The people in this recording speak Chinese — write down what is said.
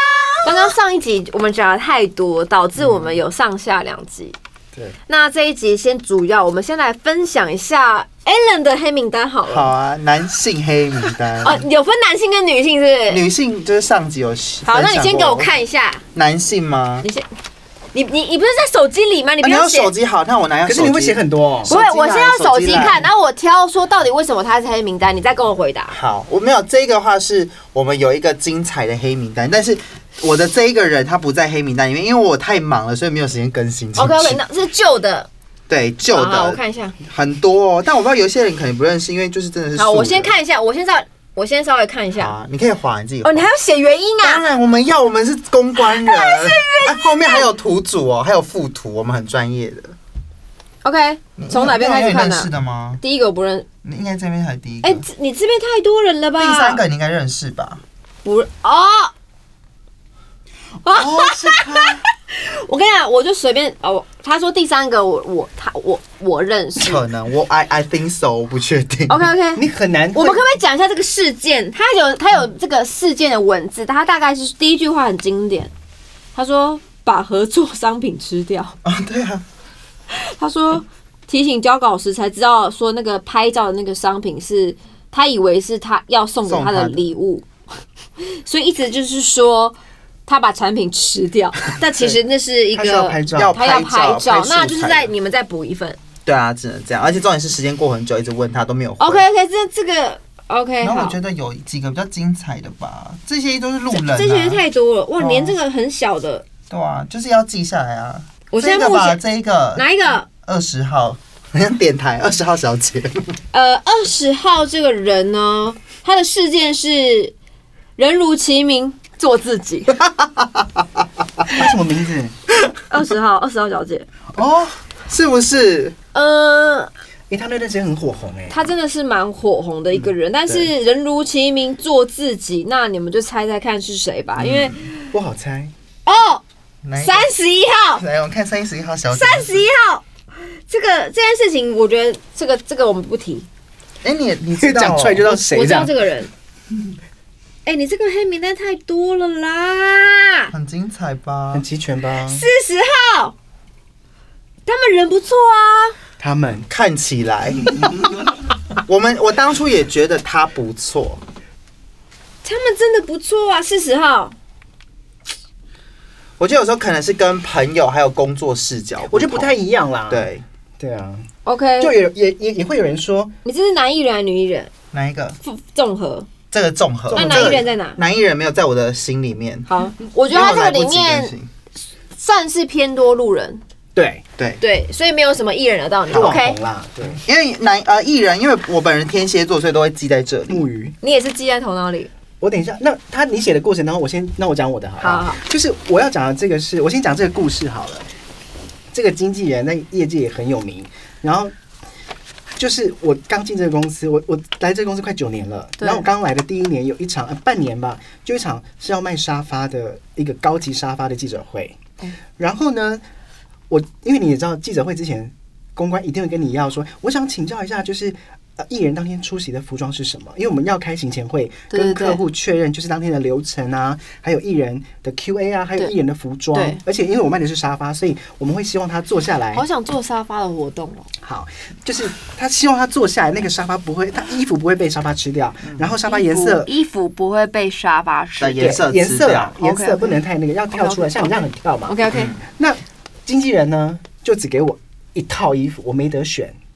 刚刚上一集我们讲的太多，导致我们有上下两集。对，那这一集先主要，我们先来分享一下 Alan 的黑名单好 了。好啊，男性黑名单。哦，有分男性跟女性是不是？女性就是上集有好，那你分享先给过我看一下，男性吗你？先，你你你不是在手机里吗？你啊不你要要写。手机好，那我拿一下可是你会写手机很多、哦，不会手，机我啦先用手机手机啦看，然后我挑说到底为什么他是黑名单，你再跟我回答。好，我没有这个话是我们有一个精彩的黑名单，但是我的这一个人他不在黑名单里面，因为我太忙了，所以没有时间更新进去。 OK OK，那这是旧的，对旧好好我的看一下。很多哦，但我不知道有一些人可能不认识，因为就是真的是好，素我人先看一下，我先稍我先稍微看一下。啊，你可以划你自己划。哦，你还要写原因当啊？然，我们要，我们是公 关人，啊、后面还有图组哦，还有附图，我们很专业的。 OK，从嗯哪边开始看你呢、有认识的吗？第一个我不认，你应该这边才第一个。哎、啊这你这边太多人了吧？第三个你应该认识吧？不哦。哦，是他。我跟你讲，我就随便哦。他说第三个我，我他我我认 识。 可能我 I I think so，我不确定。 OK OK，你很难会。我们可不可以讲一下这个事件？他有他有这个事件的文字，他大概是第一句话很经典。他说把合作商品吃掉。 啊、对啊，他说提醒交稿时才知道，说那个拍照的那个商品是他以为是他要送给他的礼物， 所以一直就是说他把产品吃掉，但其实那是一他是要个拍照要他要拍照，素材那就是在你们再补一份。对啊，只能这样。而且重点是时间过很久，一直问他都没有回。 OK OK，这这个 OK 然后我好觉。得有几个比较精彩的吧，这些都是路人、啊。这些太多了，哇！哦连这个很小的，对啊，就是要记下来啊。我现在这个目吧，前这一个哪一个？二十号，好像 电台二十号小姐。呃，二十号这个人呢，他的事件是人如其名，做自己。他什么名字？二十号，二十号小姐，哦，是不是？嗯、哎、他那段时间很火红哎、他真的是蛮火红的一个人，但是人如其名，做自己。那你们就猜猜看是谁吧，因为不好猜。哦，来三十一号，来，我们看三十一号小姐。三十一号，这个这件事情，我觉得这个这个我们不提，哎、你你知道、哦？ 讲出来就知道谁我知这道样这。个人。哎、你这个黑名单太多了啦！很精彩吧很？齐全吧？四十号，他们人不错啊，他们看起来， 我们我当初也觉得他不错，他们真的不错啊。四十号，我觉得有时候可能是跟朋友还有工作视角同，我觉得不太一样啦。对。对啊， OK，就有也也也会有人说，你这是男艺人还是女艺人？哪一个？复综合，这个综合，那这男艺个人在哪？男艺人没有在我的心里面。好， 我觉得他这个里因为我来不及更面新算是偏多路人，对，对，对，所以没有什么艺人的道理。就网 OK，红啦，对，啊因为男呃艺人，因为我本人天蝎座，所以都会记在这里。木鱼。你也是记在头脑里。我等一下，那他你写的过程当中，我先那我讲我的好了。好好就是我要讲的这个是，我先讲这个故事好了。这个经纪人在业界也很有名，然后就是我刚进这个公司，我我来这个公司快九年了，对然后我刚来的第一年有一场、呃、半年吧，就一场是要卖沙发的一个高级沙发的记者会，嗯然后呢，我因为你也知道记者会之前公关一定会跟你要说，我想请教一下，就是呃艺人当天出席的服装是什么？因为我们要开行前会，对对跟对客户确认就是当天的流程啊，还有艺人的 Q&A 啊，还有对艺人的服装对。而且因为我卖的是沙发，所以我们会希望他坐下来好，想做沙发的活动哦。好，就是他希望他坐下来，那个沙发不会，他衣服不会被沙发吃掉，然后沙发颜色。嗯衣服不会被沙发吃对呃颜色颜吃色啊掉，颜 OK，色 OK 不能太那个，要跳出 来，OK，OK，像你这样很跳嘛。 OK OK，那经纪人呢，就只给我一套衣服，我没得选。